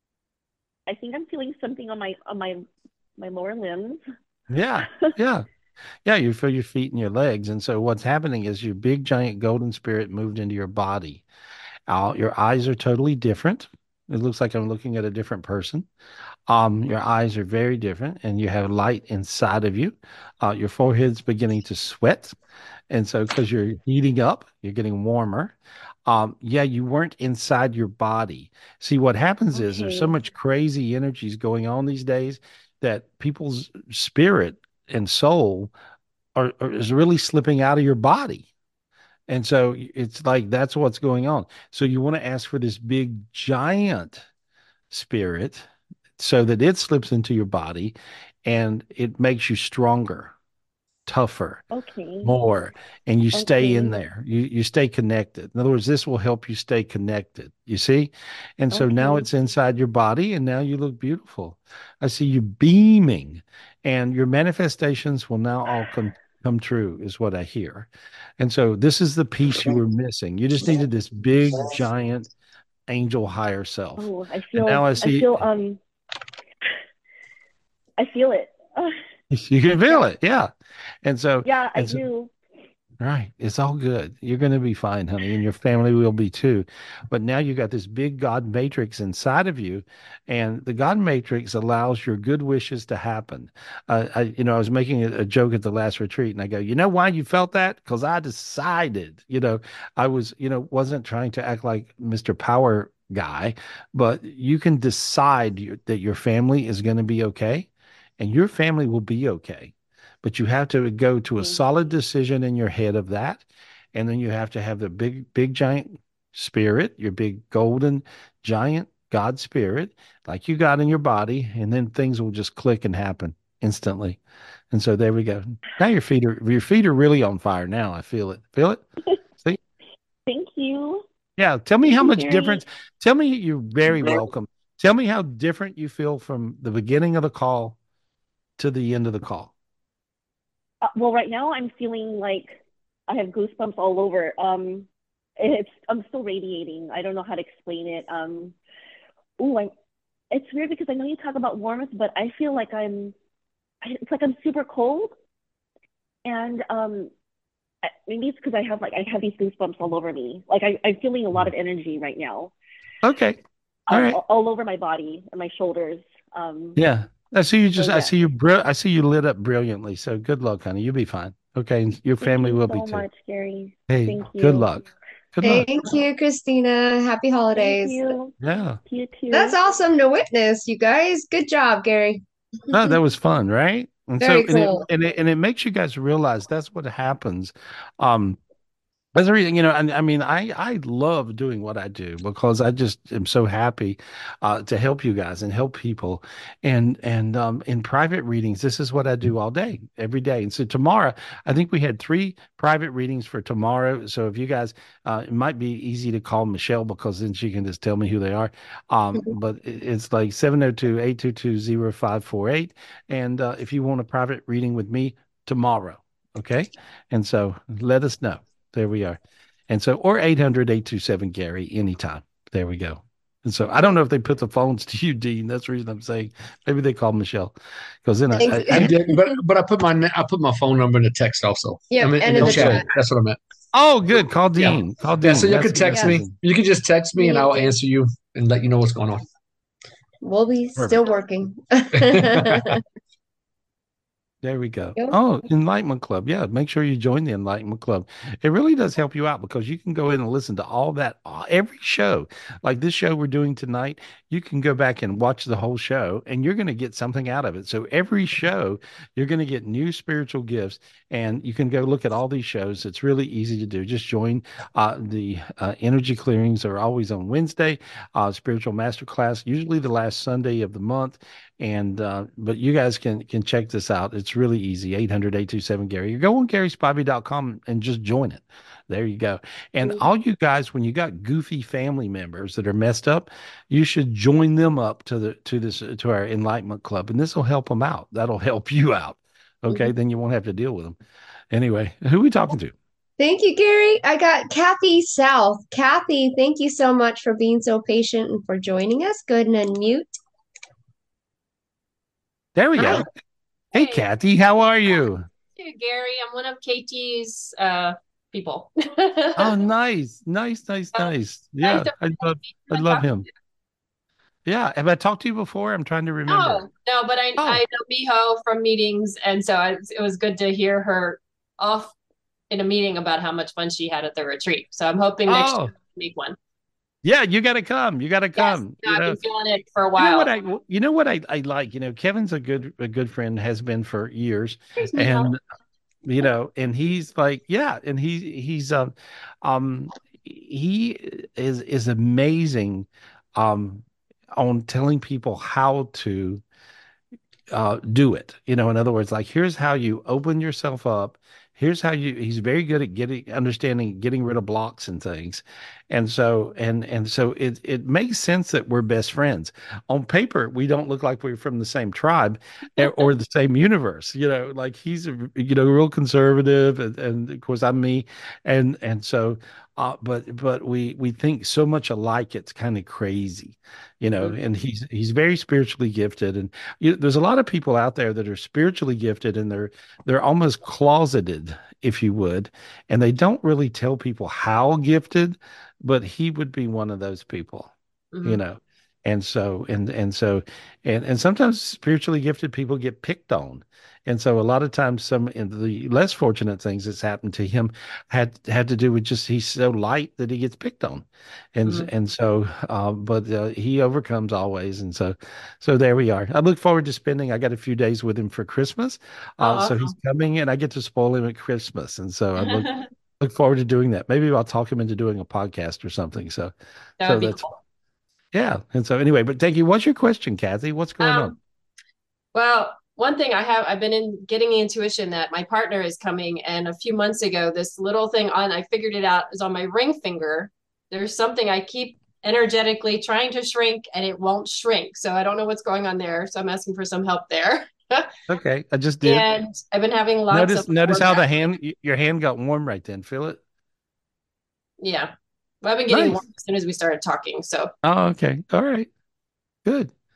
I think I'm feeling something on my on my my lower limbs. Yeah, yeah. Yeah, you feel your feet and your legs. And so what's happening is your big giant golden spirit moved into your body. Uh, your eyes are totally different. It looks like I'm looking at a different person. Um, your eyes are very different, and you have light inside of you. Uh, your forehead's beginning to sweat, and so because you're heating up, you're getting warmer. Um, yeah, you weren't inside your body. See, what happens is there's so much crazy energies going on these days that people's spirit and soul are, are is really slipping out of your body. And so it's like that's what's going on. So you want to ask for this big giant spirit so that it slips into your body and it makes you stronger, tougher, Okay. more, and you stay in there. You you stay connected. In other words, this will help you stay connected. You see? And so now it's inside your body and now you look beautiful. I see you beaming and your manifestations will now all come come true is what I hear. And so this is the piece you were missing. You just needed this big giant angel higher self. Oh, I And feel now I I feel um I feel it. you can feel it. Yeah. And so Yeah, I so do. Right. It's all good. You're going to be fine, honey, and your family will be too. But now you've got this big God matrix inside of you, and the God matrix allows your good wishes to happen. Uh, I, you know, I was making a, a joke at the last retreat, and I go, you know why you felt that? Because I decided, you know, I was, you know, wasn't trying to act like Mr. Power guy, but you can decide you, that your family is going to be okay, and your family will be okay but you have to go to a Mm. solid decision in your head of that and then you have to have the big big giant spirit your big golden giant god spirit like you got in your body and then things will just click and happen instantly. And so there we go. Now your feet are your feet are really on fire now i feel it. Feel it? See? Thank you. yeah tell me how much difference tell me you're very welcome. Tell me how different you feel from the beginning of the call to the end of the call Uh, well, right now I'm feeling like I have goosebumps all over. Um, it's I'm still radiating. I don't know how to explain it. Um, ooh, I'm. It's weird because I know you talk about warmth, but I feel like I'm. It's like I'm super cold, and um, maybe it's because I have like I have these goosebumps all over me. Like I, I'm feeling a lot of energy right now, okay all um, right all, all over my body and my shoulders. Um, Yeah. I see you so just I see you bri- I see you lit up brilliantly. So good luck, honey. You'll be fine. Okay. And your Thank family you will so be too. much, Gary. Hey, Thank good you. luck. Good luck. Thank you, Christina. Happy Thank holidays. you. Yeah. You too. That's awesome to witness, you guys. Good job, Gary. No, that was fun, right? And so Very and it cool. and it and it makes you guys realize that's what happens. Um That's the reason, you know, and I mean, I I love doing what I do because I just am so happy uh, to help you guys and help people. And and um, in private readings, this is what I do all day, every day. And so tomorrow, I think we had three private readings for tomorrow. So if you guys, uh, it might be easy to call Michelle because then she can just tell me who they are. Um, but it's like 702-822-0548. And uh, if you want a private reading with me tomorrow, okay? And so let us know. There we are. And so, or 800 827 Gary anytime. There we go. And so, I don't know if they put the phones to you, Dean. That's the reason I'm saying maybe they called Michelle because then I, I. I I did, but but I put my I put my phone number in the text also. Yeah, I mean, and in in the the chat. chat. That's what I meant. oh, good. Call Yeah. Dean. Yeah, so you That's can text that's me. easy. You can just text me, and I'll answer you and let you know what's going on. We'll be still working. There we go. Yep. Oh, Enlightenment Club. Yeah, make sure you join the Enlightenment Club. It really does help you out because you can go in and listen to all that, every show. Like this show we're doing tonight, you can go back and watch the whole show and you're going to get something out of it. So every show, you're going to get new spiritual gifts and you can go look at all these shows. It's really easy to do. Just join uh, the uh, energy clearings are always on Wednesday, uh, spiritual masterclass, usually the last Sunday of the month and uh, but you guys can can check this out it's really easy 800-827 gary you go on garyspivey.com and just join it there you go and mm. all you guys when you got goofy family members that are messed up you should join them up to the to this uh, to our enlightenment club and this will help them out that'll help you out okay mm-hmm. then you won't have to deal with them anyway who are we talking to Thank you, Gary. I got Kathy South. Kathy, thank you so much for being so patient and for joining us. Go ahead and unmute. There we go. Hey, Kathy, how are you? Hey, Gary. I'm one of KT's uh, people. Oh, nice, nice, nice, um, nice. Yeah, to I love, I love him. Yeah, have I talked to you before? I'm trying to oh, remember. No, no, but I Oh. I know Miho from meetings, and so I, it was good to hear her off in a meeting about how much fun she had at the retreat. So I'm hoping next Oh. year make one. Yeah, you got to come. You got to come. No, you I've been feeling it for a You know while. what I you know what I, I like, you know, Kevin's a good a good friend, has been for years. Here's. And you know, and he's like, yeah, and he he's um um he is is amazing um on telling people how to uh do it. You know, in other words, like here's how you open yourself up. Here's how you he's very good at getting understanding getting rid of blocks and things. And so and and so it it makes sense that we're best friends. On paper, we don't look like we're from the same tribe or, the same universe. You know, like he's you know real conservative, and, and of course I'm me, and and so uh, but but we we think so much alike. It's kind of crazy, you know. And he's he's very spiritually gifted, and you, there's a lot of people out there that are spiritually gifted, and they're they're almost closeted, if you would, and they don't really tell people how gifted. But he would be one of those people you Mhm. know and so and and so and and sometimes spiritually gifted people get picked on. And so a lot of times some in the less fortunate things that's happened to him had had to do with just he's so light that he gets picked on. And Mhm. and so uh, but uh, he overcomes always. And so so there we are. I look forward to spending i got a few days with him for christmas. Uh, so he's coming and i get to spoil him at christmas. And so i look look forward to doing that. Maybe i'll talk him into doing a podcast or something. So That so that's cool. Yeah. And so anyway, but thank you. What's your question, Kathy? What's going on? Um, Well, one thing I have, I've been in getting the intuition that my partner is coming, and a few months ago, this little thing on, I figured it out, is on my ring finger. There's something I keep energetically trying to shrink, and it won't shrink. So I don't know what's going on there. So I'm asking for some help there. Okay, I just did. And I've been having lots Notice of notice how the hand your hand got warm right then. Feel it? Yeah. Well, I've been getting Nice. warm as soon as we started talking. So Oh, okay. All right. Good.